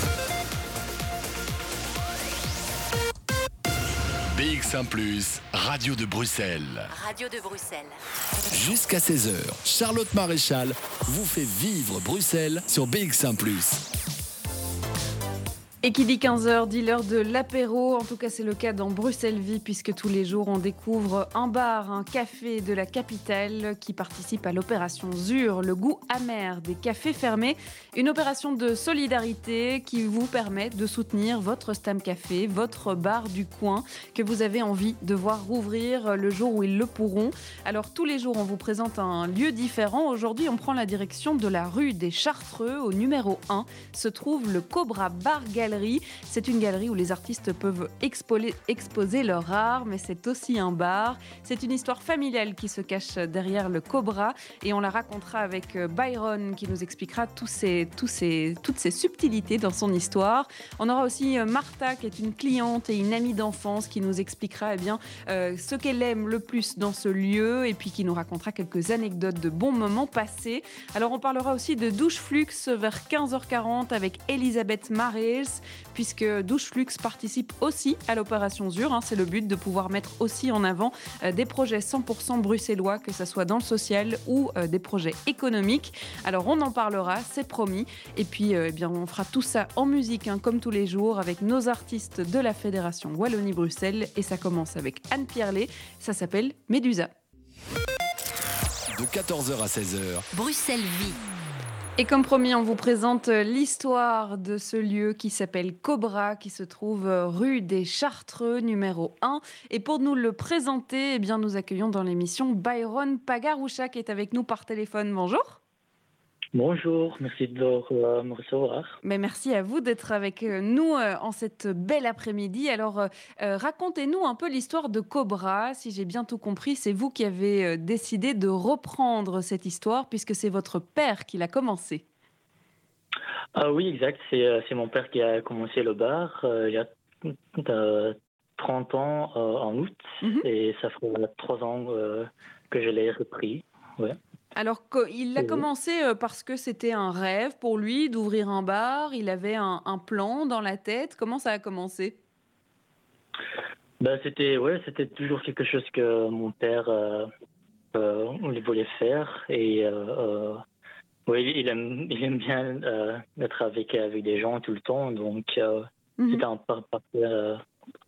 BX1 ⁇ Radio de Bruxelles. Radio de Bruxelles. Jusqu'à 16h, Charlotte Maréchal vous fait vivre Bruxelles sur BX1 ⁇ et qui dit 15h dit l'heure de l'apéro. En tout cas, c'est le cas dans Bruxelles Vie, puisque tous les jours, on découvre un bar, un café de la capitale qui participe à l'opération ZUR, le goût amer des cafés fermés. Une opération de solidarité qui vous permet de soutenir votre Stam Café, votre bar du coin que vous avez envie de voir rouvrir le jour où ils le pourront. Alors, tous les jours, on vous présente un lieu différent. Aujourd'hui, on prend la direction de la rue des Chartreux. Au numéro 1 se trouve le Cobra Bar Gallery c'est une galerie où les artistes peuvent exposer leur art, mais c'est aussi un bar. C'est une histoire familiale qui se cache derrière le Cobra et on la racontera avec euh, Byron qui nous expliquera tous toutes ces subtilités dans son histoire. On aura aussi euh, Martha qui est une cliente et une amie d'enfance qui nous expliquera eh bien, euh, ce qu'elle aime le plus dans ce lieu et puis qui nous racontera quelques anecdotes de bons moments passés. Alors on parlera aussi de Douche Flux vers 15h40 avec Elisabeth Puisque Douche Flux participe aussi à l'opération ZUR. Hein. C'est le but de pouvoir mettre aussi en avant euh, des projets 100% bruxellois, que ce soit dans le social ou euh, des projets économiques. Alors on en parlera, c'est promis. Et puis euh, eh bien, on fera tout ça en musique, hein, comme tous les jours, avec nos artistes de la Fédération Wallonie-Bruxelles. Et ça commence avec Anne Pierlet. Ça s'appelle Médusa. De 14h à 16h. Bruxelles vit. Et comme promis, on vous présente l'histoire de ce lieu qui s'appelle Cobra, qui se trouve rue des Chartreux, numéro 1. Et pour nous le présenter, eh bien, nous accueillons dans l'émission Byron Pagaroucha, qui est avec nous par téléphone. Bonjour. Bonjour, merci de euh, me recevoir. Mais merci à vous d'être avec euh, nous euh, en cette belle après-midi. Alors, racontez-nous un peu l'histoire de Cobra. Si j'ai bien tout compris, c'est vous qui avez décidé de reprendre cette histoire puisque c'est votre père qui l'a commencé. Ah oui, exact. C'est mon père qui a commencé le bar il y a 30 ans en août mhm. et ça fait trois ans que je l'ai repris. Ouais. Alors il a commencé euh, parce que c'était un rêve pour lui d'ouvrir un bar, il avait un, plan dans la tête. Comment ça a commencé? Ben, c'était ouais, c'était toujours quelque chose que mon père euh, euh voulait faire et euh, oui, il aime, il aime bien être avec avec des gens tout le temps, donc mhm. c'était une parfaite